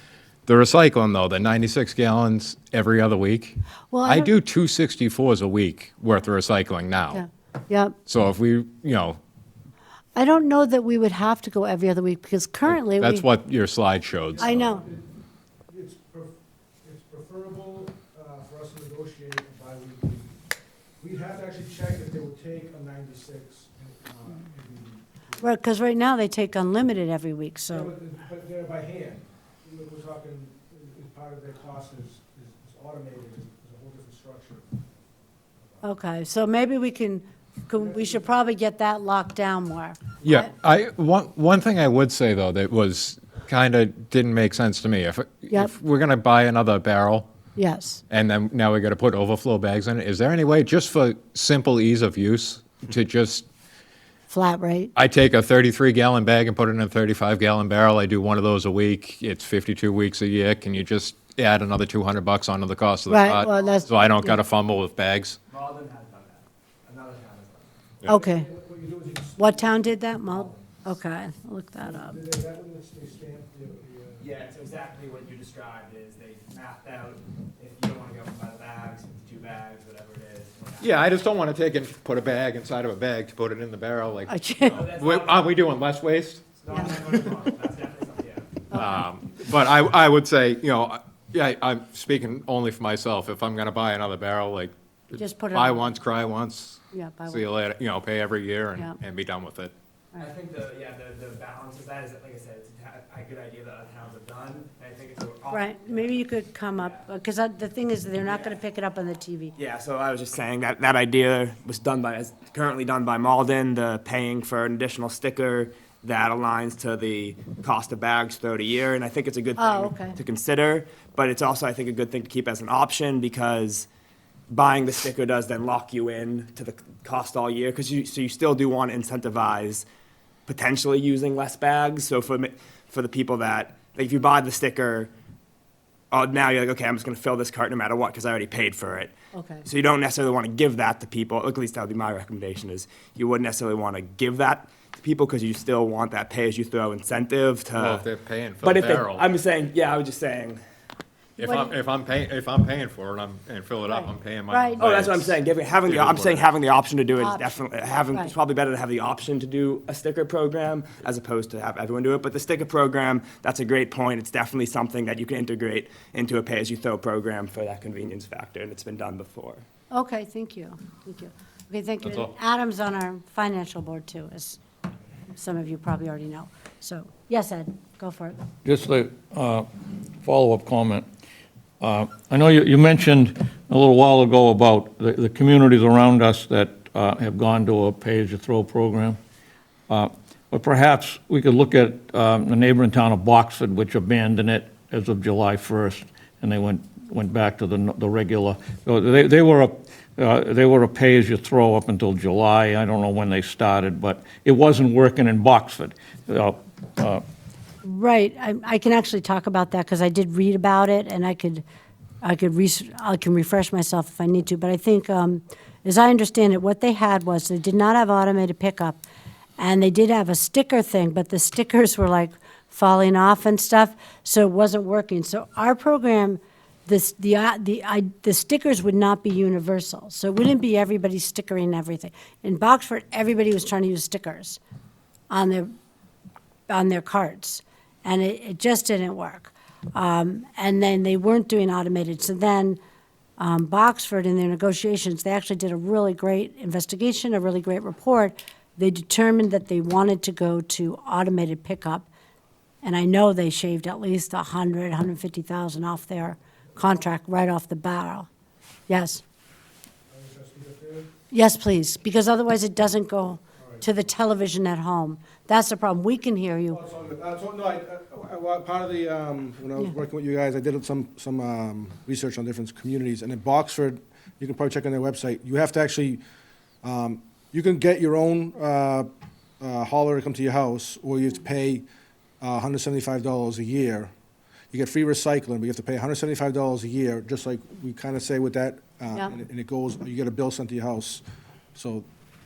The recycling, though, the 96 gallons every other week. Well, I I don't- do 264s a week worth of recycling yeah, now. yep. So if we, you know, I don't know that we would have to go every other week because currently we. that's what your slide showed. I so. know, It's pref- it's preferable uh, for us to negotiate a bi-weekly. We'd have to actually check if they would take a 96. uh, if we- because right now they take unlimited every week, Yeah, so, but- But they're by hand. You know, We're talking, is part of their cost is is- is automated, is is a whole different structure. okay, so maybe we can, could- we should probably get that locked down more. Yeah, I, one, one thing I would say, though, that was, kind of didn't make sense to me. If, Yep. if we're going to buy another barrel Yes, and then now we got to put overflow bags in it, is there any way, just for simple ease of use, to just, flat rate, I take a 33 gallon bag and put it in a 35 gallon barrel, I do one of those a week, it's 52 weeks a year, can you just add another 200 bucks onto the cost of the Right, pot? well, that's- So I don't got to fumble with bags? Malden has done that. Another town has done okay. that. What you do is you, s- What town did that, Mal? Okay, look that up. they- that one that's, they stamp the, the, uh, Yeah, it's exactly what you described is they mapped out, if you don't wanna go by the bags, two bags, whatever it is. we're not- Yeah, I just don't want to take and put a bag inside of a bag to put it in the barrel, like, Okay. That's we- not, aren't we doing less waste? it's not my motor model, that's definitely something, yeah. Um, But I, I would say, you know, I- yeah, I'm speaking only for myself, if I'm going to buy another barrel, like, Just put it buy on- once, cry once, Yeah, buy see you later, you know, pay every year and, Yeah. and be done with it. I think the, yeah, the, the balance of that is, like I said, it's a ta- a good idea that other towns have done, and I think it's. a- Right, maybe you could come up, because the thing is, they're not going to pick it up on the TV. Yeah, so I was just saying that that idea was done by, is currently done by Malden, the paying for an additional sticker that aligns to the cost of bags throughout a year, and I think it's a good thing Oh, okay. to consider, but it's also, I think, a good thing to keep as an option because buying the sticker does then lock you in to the cost all year, because you, so you still do want to incentivize potentially using less bags, so for, me- for the people that, like, if you buy the sticker, oh, now you're like, okay, I'm just gonna fill this cart no matter what, because I already paid for it. Okay. So you don't necessarily want to give that to people. At least that would be my recommendation: is you wouldn't necessarily want to give that to people because you still want that pay-as-you-throw incentive Uh, to. Well, if they're paying for but the if they- barrel. I'm just saying, yeah, I was just saying. If What- I'm, if I'm paying, if I'm paying for it, I'm, and fill it up, I'm paying my. Right. own Oh, that's what I'm rates. saying. Giving, having It is the, I'm what saying it having the option to do it is Option. definitely having. Right. It's probably better to have the option to do a sticker program as opposed to have everyone do it. But the sticker program, that's a great point. It's definitely something that you can integrate into a pay-as-you-throw program for that convenience factor, and it's been done before. Okay, thank you, thank you. Okay, thank That's you. all. Adam's on our financial board too, as some of you probably already know. So, yes, Ed, go for it. Just a uh, follow-up comment. Uh, I know you you mentioned a little while ago about the the communities around us that uh, have gone to a pay-as-you-throw program, Uh, but perhaps we could look at um, the neighboring town of Boxford, which abandoned it as of July 1st, and they went, went back to the n- the regular, so they they were, a- uh, they were a pay-as-you-throw up until July, I don't know when they started, but it wasn't working in Boxford. Uh, uh, Right, I, I can actually talk about that because I did read about it and I could, I could, res- I can refresh myself if I need to. But I think, um, as I understand it, what they had was they did not have automated pickup and they did have a sticker thing, but the stickers were like falling off and stuff, so it wasn't working. So our program, this, the, i- the, I, the stickers would not be universal. So it wouldn't be everybody stickering everything. In Boxford, everybody was trying to use stickers on their on their carts, and it, it just didn't work. Um, and then they weren't doing automated. So then um, Boxford, in their negotiations, they actually did a really great investigation, a really great report. They determined that they wanted to go to automated pickup, and I know they shaved at least 100, 150,000 off their contract right off the barrel. Yes. Yes, please, because otherwise it doesn't go to the television at home. That's the problem. We can hear you. Oh, it's all good. Uh, so, no, I, I- I- well, part of the, um, when I was Yeah. working with you guys, I did some, some, um, research on different communities, and in Boxford, you can probably check on their website, you have to actually, um, you can get your own, uh, uh, hauler to come to your house, or you have to pay, uh, hundred seventy-five dollars a year. You get free recycling, but you have to pay hundred seventy-five dollars a year, just like we kinda say with that, uh, Yeah. and it- and it goes, you get a bill sent to your house, so